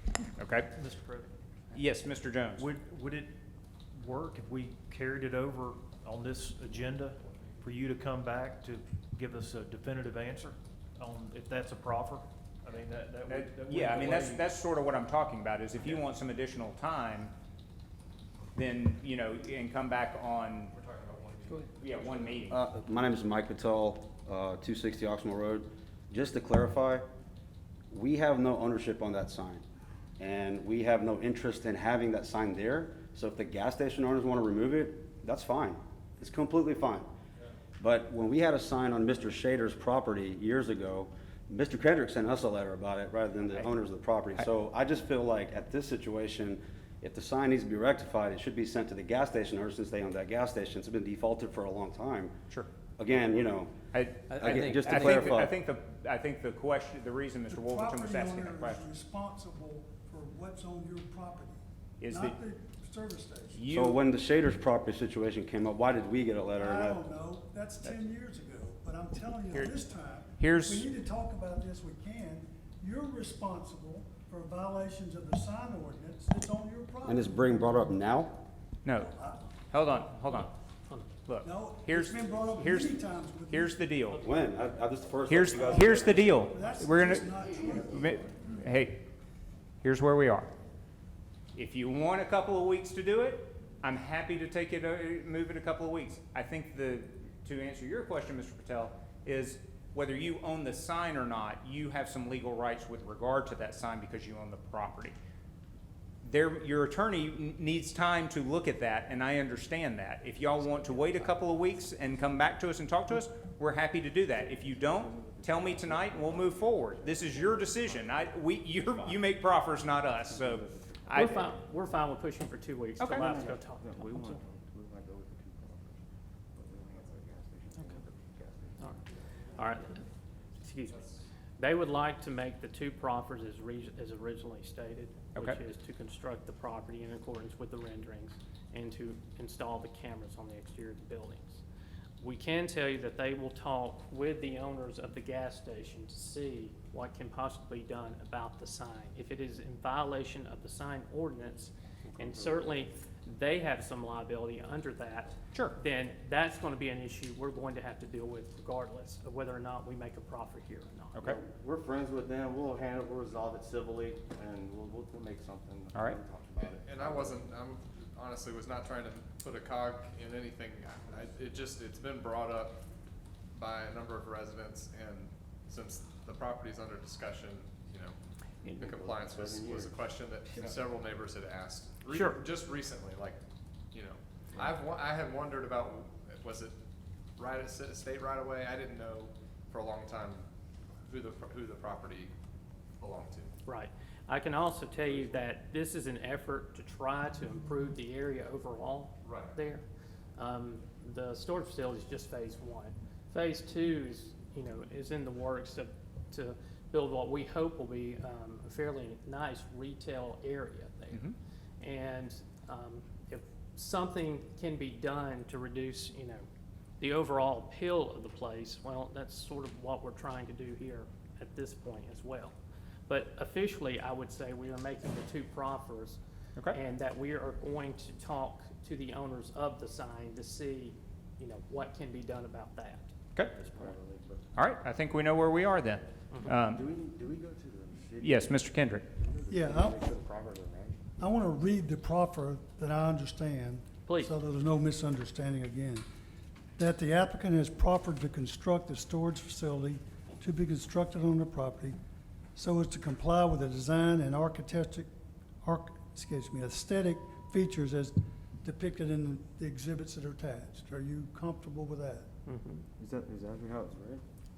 Okay? Mr. Pruitt? Yes, Mr. Jones? Would, would it work if we carried it over on this agenda for you to come back to give us a definitive answer on if that's a proffer? I mean, that, that That- would. that would Uh, Yeah, I mean, that's, delay- that's sort of what I'm talking about, is if you want some additional time, then, you know, and come back on. We're talking about one meeting. Yeah, one meeting. Uh, My name is Mike Patel, uh, 260 Oxmoor Road. Just to clarify, we have no ownership on that sign, and we have no interest in having that sign there. So if the gas station owners want to remove it, that's fine. It's completely fine. But when we had a sign on Mr. Shader's property years ago, Mr. Kendrick sent us a letter about it rather than the owners of the property. So I just feel like at this situation, if the sign needs to be rectified, it should be sent to the gas station owners since they own that gas station. It's been defaulted for a long time. Sure. Again, you know, I, I think- just to I think- clarify. I think the, I think the question, the reason Mr. Wolverton was asking that The property owner question. is responsible for what's on your property, Is not the- the service station. You- so when the Shader's property situation came up, why did we get a letter? and I not- Oh. don't know, that's ten years ago, but I'm telling you, Here- this time, here's- we need to talk about this, we can. You're responsible for violations of the sign ordinance that's on your property. And it's being brought up now? No, hold on, hold on. Look, No, it's here's, been brought up here's, many times with me. here's the deal. When? I, I, this is the first. Here's, you guys- here's the deal. That's We're gonna. just not true. Mi- Hey, here's where we are. If you want a couple of weeks to do it, I'm happy to take it, uh, move it a couple of weeks. I think the, to answer your question, Mr. Patel, is whether you own the sign or not, you have some legal rights with regard to that sign because you own the property. There, your attorney n- needs time to look at that, and I understand that. If y'all want to wait a couple of weeks and come back to us and talk to us, we're happy to do that. If you don't, tell me tonight and we'll move forward. This is your decision. I, we, you, you make proffers, not us, so. I- We're fine, we're fine with pushing for two weeks to Okay. allow us to go talk. I'm sorry. All right. All right, excuse me. They would like to make the two proffers as re- as originally stated, which Okay. is to construct the property in accordance with the renderings and to install the cameras on the exterior of the buildings. We can tell you that they will talk with the owners of the gas station to see what can possibly be done about the sign. If it is in violation of the sign ordinance, and certainly they have some liability under that. Sure. Then that's gonna be an issue we're going to have to deal with regardless of whether or not we make a profit here or not. Okay, We're friends with them, we'll handle, we'll resolve it civilly, and we'll, we'll, we'll make something. All right. We'll talk about it. And I wasn't, I'm honestly was not trying to put a cog in anything. I, it just, it's been brought up by a number of residents and since the property's under discussion, you know, the compliance was, was a question that several neighbors had asked. re- Sure. Just recently, like, you know, I've, wo- I had wondered about, was it right, at- state right away? I didn't know for a long time who the, who the property belonged to. Right. I can also tell you that this is an effort to try to improve the area overall. Right. There. Um, the storage facility is just phase one. Phase two is, you know, is in the works to, to build what we hope will be, um, a fairly nice retail area Mm-hmm. there. And, um, if something can be done to reduce, you know, the overall appeal of the place, well, that's sort of what we're trying to do here at this point as well. But officially, I would say we are making the two proffers. Okay. And that we are going to talk to the owners of the sign to see, you know, what can be done about that. okay. All right, I think we know where we are then. Do Um, we, do we go to the city? yes, Mr. Kendrick. Yeah, I- I want to read the proffer that I understand. Please. So that there's no misunderstanding again. That the applicant has proffered to construct a storage facility to be constructed on the property so as to comply with the design and architectic, arch, excuse me, aesthetic features as depicted in the exhibits that are attached. Are you comfortable with that? Is that, is that how it's read?